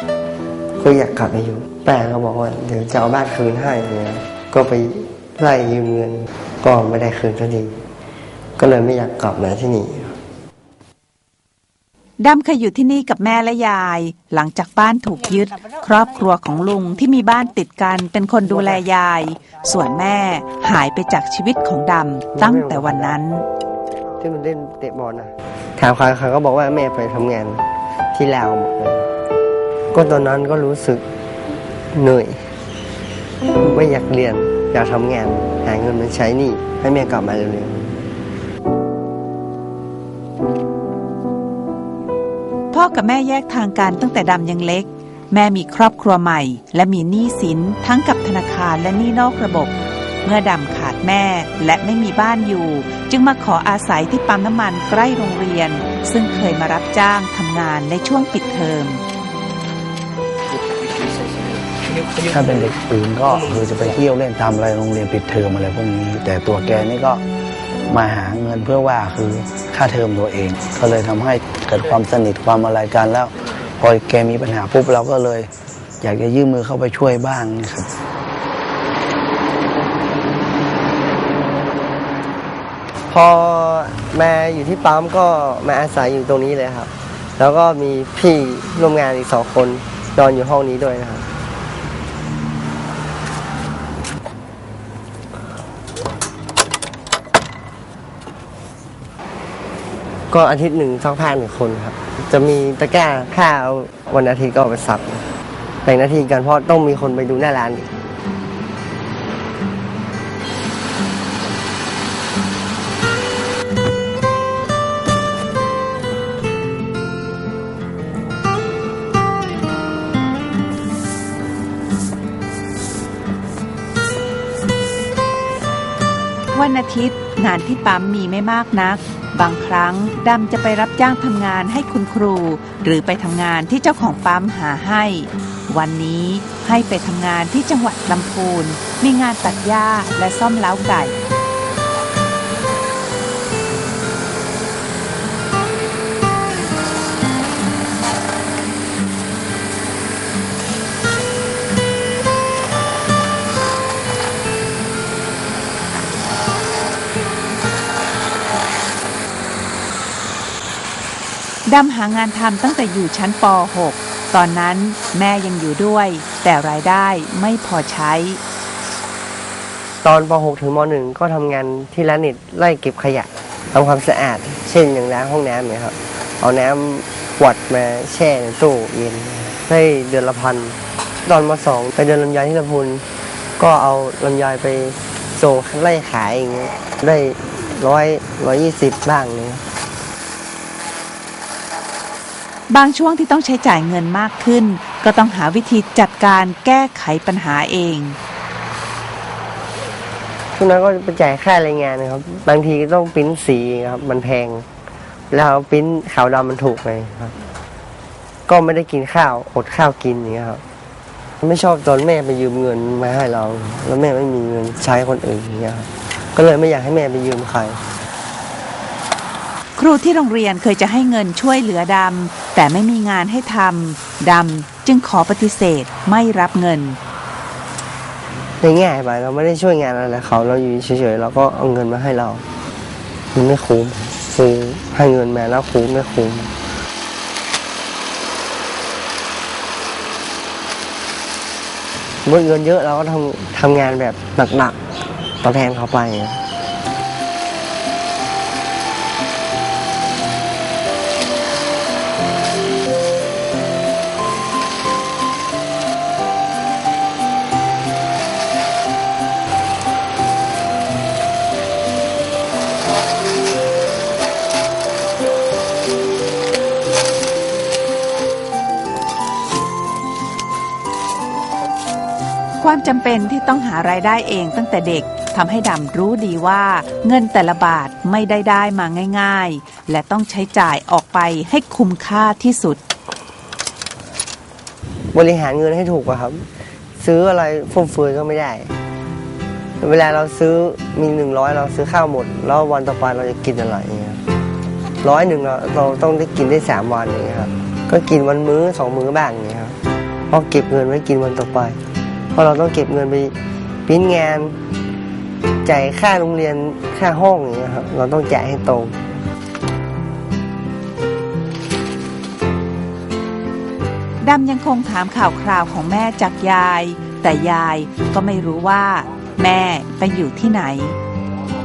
ก็อยากกลับไปอยู่แม่ก็บอกว่าเดี๋ยวจะเอาบ้านคืนให้เนี่ยก็ไปไล่ยืมเงินก็ไม่ได้คืนสักทีก็เลยไม่อยากกลับมาที่นี่ดำเคยอยู่ที่นี่กับแม่และยาย หลังจากบ้านถูกยึด ครอบครัวของลุงที่มีบ้านติดกันเป็นคนดูแลยาย ส่วนแม่หายไปจากชีวิตของดำตั้งแต่วันนั้น ที่มันเล่นเตะบอลนะ ถามใครเขาก็บอกว่าแม่ไปทำงานที่ลาวหมดเลยก็ตอนนั้นก็รู้สึกเหนื่อย ไม่อยากเรียน อยากทำงาน หาเงินมาใช้หนี้ให้แม่กลับมาเร็วๆ พ่อกับแม่แยกทางกันตั้งแต่ดำยังเล็ก แม่มีครอบครัวใหม่ และมีหนี้สินทั้งกับธนาคารและหนี้นอกระบบ เมื่อดำขาดแม่และไม่มีบ้านอยู่ จึงมาขออาศัยที่ปั๊มน้ำมันใกล้โรงเรียน ซึ่งเคยมารับจ้างทำงานในช่วงปิดเทอม ถ้าเป็นเด็กอื่นก็คือจะไปเที่ยวเล่นตามอะไรโรงเรียนปิดเทอมอะไรพวกนี้ แต่ตัวแกนี่ก็มาหาเงินเพื่อว่าคือค่าเทอมตัวเอง ก็เลยทำให้เกิดความสนิทความอะไรกันแล้ว พอแกมีปัญหาปุ๊บเราก็เลย อยากจะยื่นมือเข้าไปช่วยบ้างนะครับ พอแมาอยู่ที่ปั๊มก็มาอาศัยอยู่ตรงนี้เลยครับ แล้วก็มีพี่ร่วมงานอีกสองคนนอนอยู่ห้องนี้ด้วยนะครับ ก็อาทิตย์หนึ่งซักผ้าหนึ่งคนครับ จะมีตะกร้าผ้าเอาวันอาทิตย์ก็เอาไปซักแบ่งหน้าที่กันเพราะต้องมีคนไปดูหน้าร้านอีก วันอาทิตย์งานที่ปั๊มมีไม่มากนัก บางครั้งดำจะไปรับจ้างทำงานให้คุณครู หรือไปทำงานที่เจ้าของปั๊มหาให้ วันนี้ให้ไปทำงานที่จังหวัดลำพูน มีงานตัดหญ้าและซ่อมเล้าไก่ ดำหางานทำตั้งแต่อยู่ชั้นป .6 ตอนนั้นแม่ยังอยู่ด้วย แต่รายได้ไม่พอใช้ ตอนป .6 ถึงม .1 ก็ทำงานที่ร้านเน็ตไล่เก็บขยะทำความสะอาด เช่นอย่างล้างห้องน้ำเนี่ยครับ เอาน้ำขวดมาแช่ในตู้เย็นได้เดือนละพัน ตอนม .2 ไปเดินลำไยที่ลำพูนก็เอาลำไยไปส่งไล่ขายอย่างเงี้ยได้ร้อยร้อยยี่สิบบ้างเนี่ย บางช่วงที่ต้องใช้จ่ายเงินมากขึ้น ก็ต้องหาวิธีจัดการแก้ไขปัญหาเองช่วงนั้นก็ไปจ่ายค่าแรงงานนะครับ บางทีก็ต้องปริ้นสีครับ มันแพง แล้วปริ้นขาวดำมันถูกเลยครับ ก็ไม่ได้กินข้าวอดข้าวกินอย่างเงี้ยครับ ไม่ชอบตอนแม่ไปยืมเงินมาให้เรา แล้วแม่ไม่มีเงินใช้คนอื่นอย่างเงี้ยครับก็เลยไม่อยากให้แม่ไปยืมใคร รูที่โรงเรียนเคยจะให้เงินช่วยเหลือดำ แต่ไม่มีงานให้ทำดำจึงขอปฏิเสธไม่รับเงินในง่ายไปเราไม่ได้ช่วยงานอะไรเขาเราอยู่เฉยๆเราก็เอาเงินมาให้เรา มันไม่คุ้มคือให้เงินมาแล้วคุ้มไม่คุ้มเมื่อเงินเยอะเราก็ทำทำงานแบบหนักๆตอบแทนเขาไป ความจำเป็นที่ต้องหารายได้เองตั้งแต่เด็กทำให้ดำรู้ดีว่าเงินแต่ละบาทไม่ได้ได้มาง่าย ๆ และต้องใช้จ่ายออกไปให้คุ้มค่าที่สุด บริหารเงินให้ถูกอะครับ ซื้ออะไรฟุ่มเฟือยก็ไม่ได้ เวลาเราซื้อมีหนึ่งร้อยเราซื้อข้าวหมด แล้ววันต่อไปเราจะกินอะไรอย่างเงี้ยร้อยหนึ่งเราเราต้องได้กินได้สามวันอย่างเงี้ยครับก็กินวันมื้อสองมื้อบ้างอย่างเงี้ยครับพราะเก็บเงินไว้กินวันต่อไป เพราะเราต้องเก็บเงินไปปริ้นงาน จ่ายค่าโรงเรียนค่าห้องอย่างเงี้ยครับ เราต้องจ่ายให้ตรงดำยังคงถามข่าวคราวของแม่จากยาย แต่ยายก็ไม่รู้ว่า แม่ไปอยู่ที่ไหน